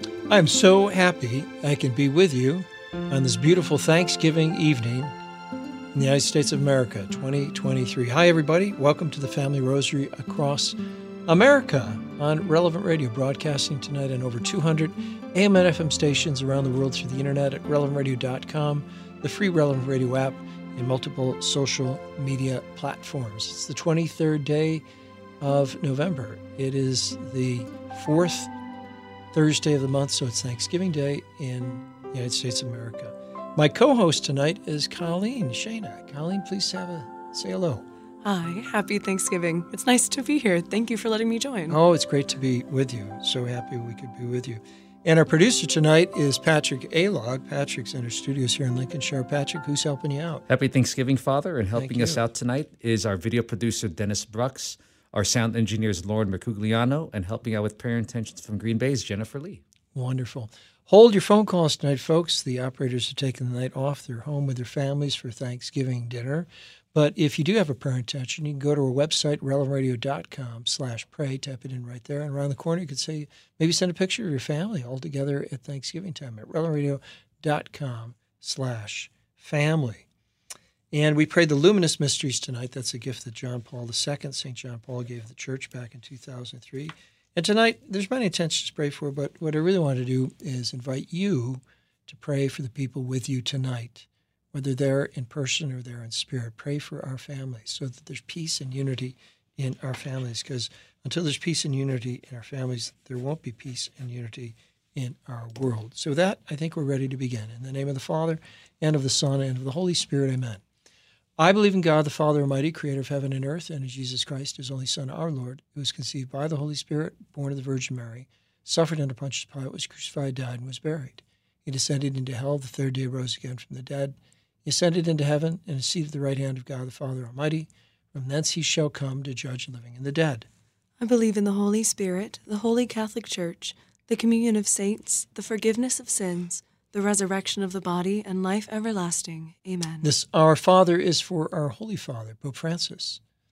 I'm so happy I can be with you on this beautiful Thanksgiving evening in the United States of America 2023. Hi, everybody. Welcome to the Family Rosary Across America on Relevant Radio, broadcasting tonight on over 200 AM and FM stations around the world through the internet at relevantradio.com, the free Relevant Radio app, and multiple social media platforms. It's the 23rd day of November. It is the fourth Thursday of the month, so it's Thanksgiving Day in the United States of America. My co host tonight is Colleen Shana. Colleen, please have a say hello. Hi, happy Thanksgiving. It's nice to be here. Thank you for letting me join. Oh, it's great to be with you. So happy we could be with you. And our producer tonight is Patrick Alog. Patrick's in our studios here in Lincolnshire. Patrick, who's helping you out? Happy Thanksgiving, Father. And helping you. us out tonight is our video producer, Dennis Brooks, our sound engineers, Lauren Mercugliano, and helping out with prayer intentions from Green Bay's Jennifer Lee. Wonderful. Hold your phone calls tonight, folks. The operators are taking the night off. They're home with their families for Thanksgiving dinner. But if you do have a prayer intention, you can go to our website, relevantradio.com slash pray. Tap it in right there. And around the corner, you could say, maybe send a picture of your family all together at Thanksgiving time at relevantradio.com slash family. And we prayed the luminous mysteries tonight. That's a gift that John Paul II, St. John Paul, gave the church back in 2003. And tonight, there's many intentions to pray for, but what I really want to do is invite you to pray for the people with you tonight, whether they're in person or they're in spirit. Pray for our families so that there's peace and unity in our families, because until there's peace and unity in our families, there won't be peace and unity in our world. So, with that, I think we're ready to begin. In the name of the Father, and of the Son, and of the Holy Spirit, amen. I believe in God, the Father Almighty, creator of heaven and earth, and in Jesus Christ, his only Son, our Lord, who was conceived by the Holy Spirit, born of the Virgin Mary, suffered under Pontius Pilate, was crucified, died, and was buried. He descended into hell. The third day rose again from the dead. He ascended into heaven and is seated at the right hand of God, the Father Almighty. From thence he shall come to judge the living and the dead. I believe in the Holy Spirit, the Holy Catholic Church, the communion of saints, the forgiveness of sins, the resurrection of the body, and life everlasting. Amen. This Our Father is for our Holy Father, Pope Francis.